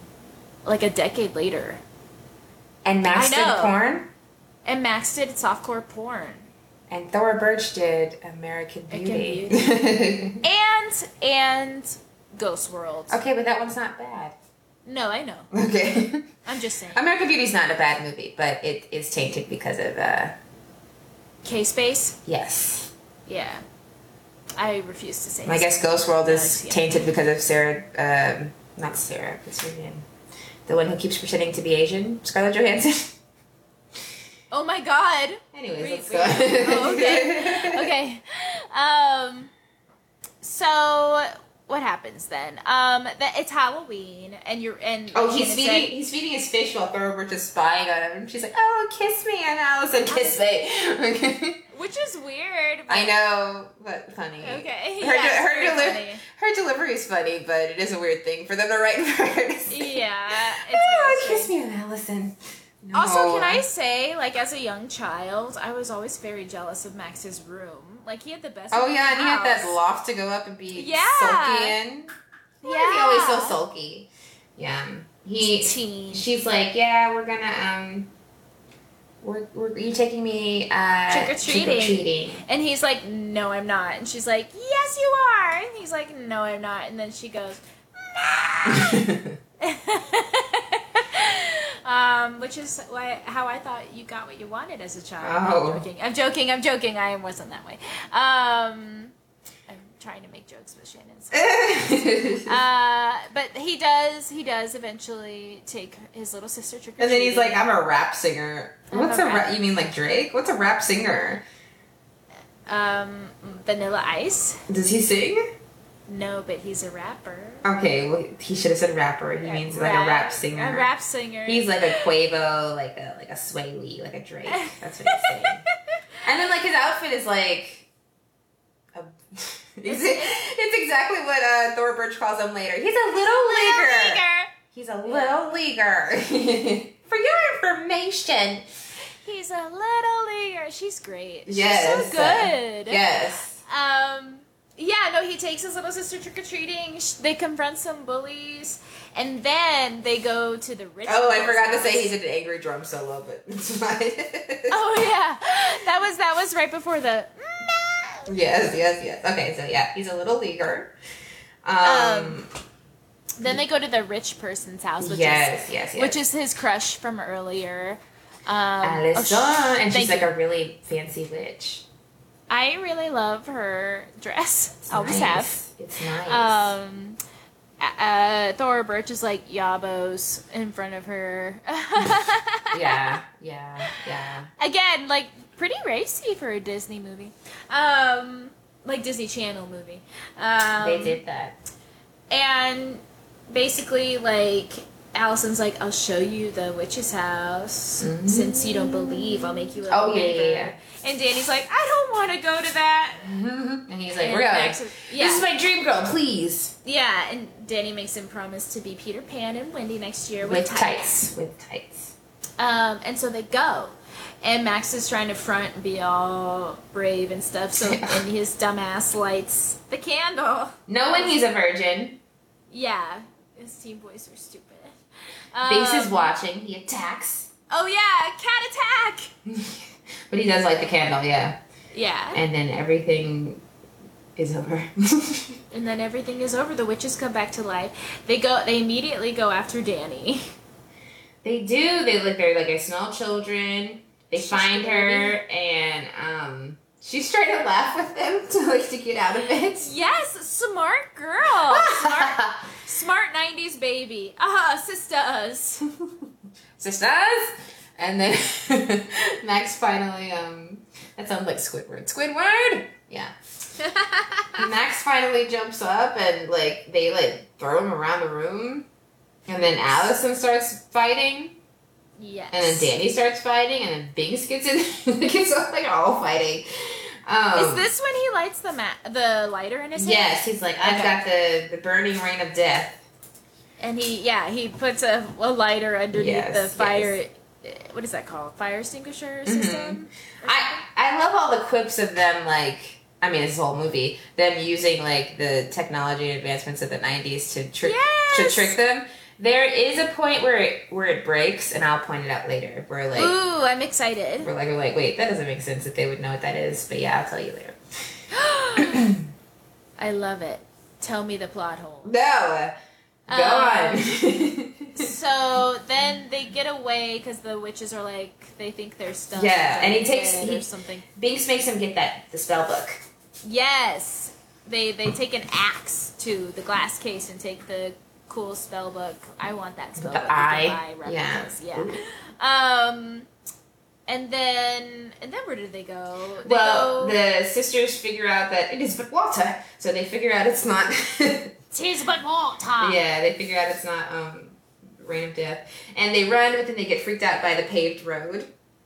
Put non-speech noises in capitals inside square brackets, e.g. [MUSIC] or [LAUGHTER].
Like a decade later. And Max [LAUGHS] I did know. porn, And Max did softcore porn. and Thora Birch did American American Beauty. And and Ghost World. [LAUGHS] okay, but that one's not bad. No, I know. Okay. I'm just saying. [LAUGHS] American Beauty's not a bad movie, but it is tainted because of uh K space? yes. Yeah. I refuse to say And I guess Ghost World is Yeah. tainted because of Sarah um not Sarah, what's her name? The one who keeps pretending to be Asian, Scarlett Johansson. [LAUGHS] Oh my god. Anyways, Wait, let's wait. go. [LAUGHS] Oh, okay. Okay. Um so what happens then? Um that it's Halloween and you're and Oh, he's and it's feeding like- he's feeding his fish while Thora Birch is spying on him. She's like, "Oh, kiss me," and Allison, "Kiss me." [LAUGHS] which is weird. but- I know, but funny. Okay. Her, yeah, it's her, very deli- funny. her delivery is funny, but it is a weird thing for them to write [LAUGHS] for her to say. Yeah. [LAUGHS] It's Oh, very kiss me and Allison. No. Also, can I say, like, as a young child, I was always very jealous of Max's room. Like, he had the best. Oh room in yeah, and the he had that house. loft to go up and be Yeah. sulky in. Why is he always so sulky? Yeah, he. Teen. She's like, yeah, we're gonna um. We're, we're you taking me uh Trick-or-treating. trick-or-treating. And he's like, "No, I'm not." And she's like, "Yes, you are." And he's like, "No, I'm not." And then she goes, [LAUGHS] [LAUGHS] um, which is why, how I thought you got what you wanted as a child. Oh. I'm joking. I'm joking. I'm joking. I wasn't that way. Um, I'm trying to make jokes with Shannon. [LAUGHS] so- and Uh, but he does. He does eventually take his little sister trick. then he's like, I'm a rap singer. I'm What's a a rap? rap- You mean like Drake? What's a rap singer? um, Vanilla Ice. Does he sing? No, but he's a rapper. Okay, well, he should have said rapper. He means like a rap singer. A rap singer. [LAUGHS] He's like a Quavo, like a like a Sway Lee, like a Drake. That's what he's saying. and then like his outfit is like. A, [LAUGHS] it's, it's exactly what uh, Thor Birch calls him later. He's a little leaguer. Leaguer. He's a little leaguer. [LAUGHS] For your information. He's a little leaguer. She's great. Yes. She's so good. Yes. Um. Yeah. No. He takes his little sister trick or treating. They confront some bullies, and then they go to the rich. Oh, I girl's forgot to say house. he did an angry drum solo, but [LAUGHS] it's fine. Oh [LAUGHS] yeah, that was that was right before the. Yes, yes, yes. Okay, so yeah, he's a little leaguer. Um, Um, Then they go to the rich person's house, which yes, yes, yes, is which is his crush from earlier. Um, oh, sh- Alison, and she's like thank you. a really fancy witch. I really love her dress. It's Always have. nice. It's nice. Um, uh, Thora Birch is like yabos in front of her. [LAUGHS] yeah, yeah, yeah. Again, like pretty racy for a Disney movie. Um, like Disney Channel movie. Um, they did that. And basically, like, Allison's like, I'll show you the witch's house. Since you don't believe, I'll make you a Oh, yeah, yeah, believer. And Danny's like, I don't want to go to that. and he's like, And we're going. Max is- yeah. This is my dream girl, please. yeah, and Danny makes him promise to be Peter Pan and Wendy next year with, With tights. With tights. Um, and so they go. And Max is trying to front and be all brave and stuff. So and his dumbass lights the candle. Knowing he's a virgin, Yeah, his team boys are stupid. Um, Bass is watching, he attacks. [LAUGHS] Oh yeah, cat attack. but he does light the candle, yeah. Yeah, And then everything is over. [LAUGHS] and then everything is over. The witches come back to life. They go. They immediately go after Danny. [LAUGHS] They do. They look. They're like I smell children. They find her, and um, she's trying to laugh with them [LAUGHS] to like to get out of it. Yes, smart girl, [LAUGHS] smart, smart '90s baby. Ah, sisters. [LAUGHS] Sisters, and then [LAUGHS] Max finally um, that sounds like Squidward. Squidward, [LAUGHS] yeah. Max finally jumps up and like they like throw him around the room. And then Allison starts fighting, Yes. and then Danny starts fighting, and then Binks gets in. [LAUGHS] gets all, like all fighting. Um, Is this when he lights the ma- the lighter in his hand? Yes, he's like, I've Okay. got the the burning rain of death. And he, yeah, he puts a, a lighter underneath Yes, Mm-hmm. the fire. eh, What is that called? Fire extinguisher system. I I love all the quips of them like I mean this whole movie them using like the technology and advancements of the 90s to trick Yes! to trick them. There is a point where it, where it breaks and I'll point it out later. Where like Ooh, I'm [CLEARS THROAT] excited. we're like we're like wait that doesn't make sense that they would know what that is but yeah I'll tell you later. [GASPS] I love it. Tell me the plot hole. No. Go Um, on. So then they get away because the witches are like they think they're stunned. Yeah, and he or takes- dead he- or something. [LAUGHS] Binks makes him get that the spell book. Yes, they they take an axe to the glass case and take the cool spell book. I want that spell The book. with eye. the eye Yeah. replicas. yeah. Um, and then and then where did they go? They Well, go, the sisters figure out that it is but water, so they figure out it's not [LAUGHS] tis but more time. Yeah, they figure out it's not um, rain of death, and they run, but then they get freaked out by the paved road.